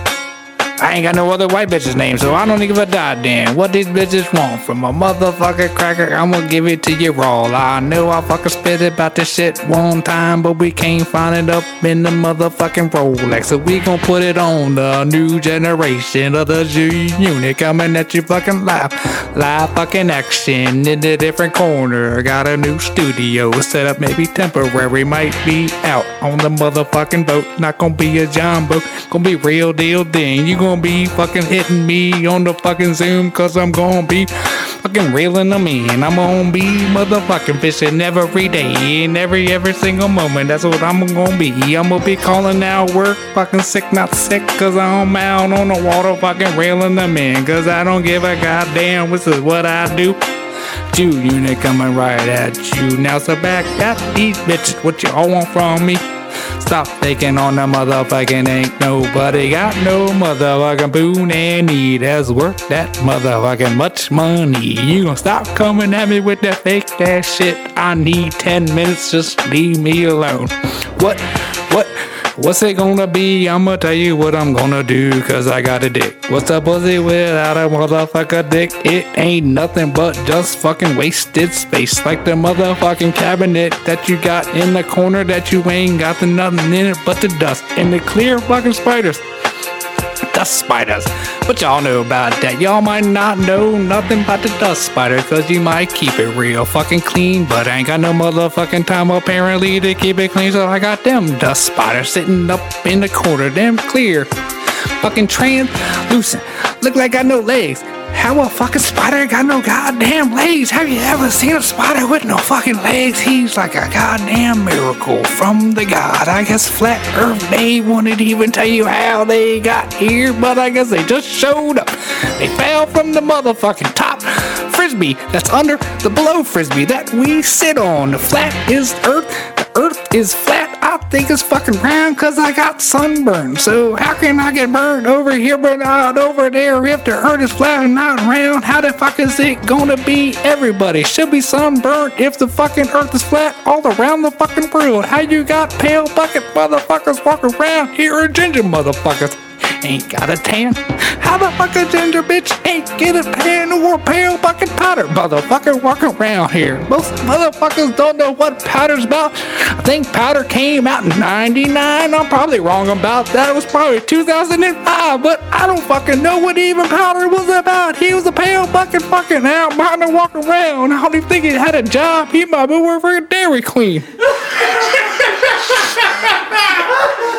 I ain't got no other white bitch's name, so I don't give a goddamn what these bitches want from a motherfucker cracker. I'm gonna give it to you raw. I know I fucking spit about this shit one time, but we can't find it up in the motherfucking Rolex. So we gonna put it on the new generation of the G unit coming at you fucking live, live fucking action in a different corner. Got a new studio set up, maybe temporary, might be out on the motherfucking boat. Not gonna be a jumbo, gonna be real deal then. You gonna be fucking hitting me on the fucking Zoom, cause I'm gonna be fucking reeling them in. I'm gonna be motherfucking fishing every day, in every, every single moment. That's what I'm gonna be. I'm gonna be calling out work, fucking sick, not sick, cause I'm out on the water, fucking reeling them in, cause I don't give a goddamn. This is what I do. Jew unit coming right at you. Now, so back at these bitches, what you all want from me? Stop thinking on the motherfucking ain't nobody got no motherfucking boon and need has worth that motherfucking much money. You gonna stop coming at me with that fake ass shit? I need 10 minutes, just leave me alone. What? What? What's it gonna be? I'ma tell you what I'm gonna do, cause I got a dick. What's a pussy without a motherfucker dick? It ain't nothing but just fucking wasted space. Like the motherfucking cabinet that you got in the corner that you ain't got the nothing in it but the dust and the clear fucking spiders dust spiders. But y'all know about that. Y'all might not know nothing about the dust spider, cause you might keep it real fucking clean. But I ain't got no motherfucking time apparently to keep it clean, so I got them dust spiders sitting up in the corner, them clear. Fucking translucent. Look like I got no legs. How a fucking spider got no goddamn legs? Have you ever seen a spider with no fucking legs? He's like a goddamn miracle from the god. I guess Flat Earth Day wouldn't even tell you how they got here, but I guess they just showed up. They fell from the motherfucking top frisbee that's under the below frisbee that we sit on. The flat is Earth. The Earth is flat. I think it's fucking round because I got sunburned. So how can I get burned over here but not over there if the earth is flat and not round? How the fuck is it gonna be everybody? Should be sunburned if the fucking earth is flat all around the fucking world. How you got pale bucket motherfuckers walking around here are ginger motherfuckers? Ain't got a tan. How the fuck a ginger bitch ain't get a tan or a pale fucking powder? Motherfucker walking around here. Most motherfuckers don't know what powder's about. I think powder came out in 99. I'm probably wrong about that. It was probably 2005, but I don't fucking know what even powder was about. He was a pale fucking fucking albino walking around. I don't even think he had a job. He might be working for a Dairy Queen.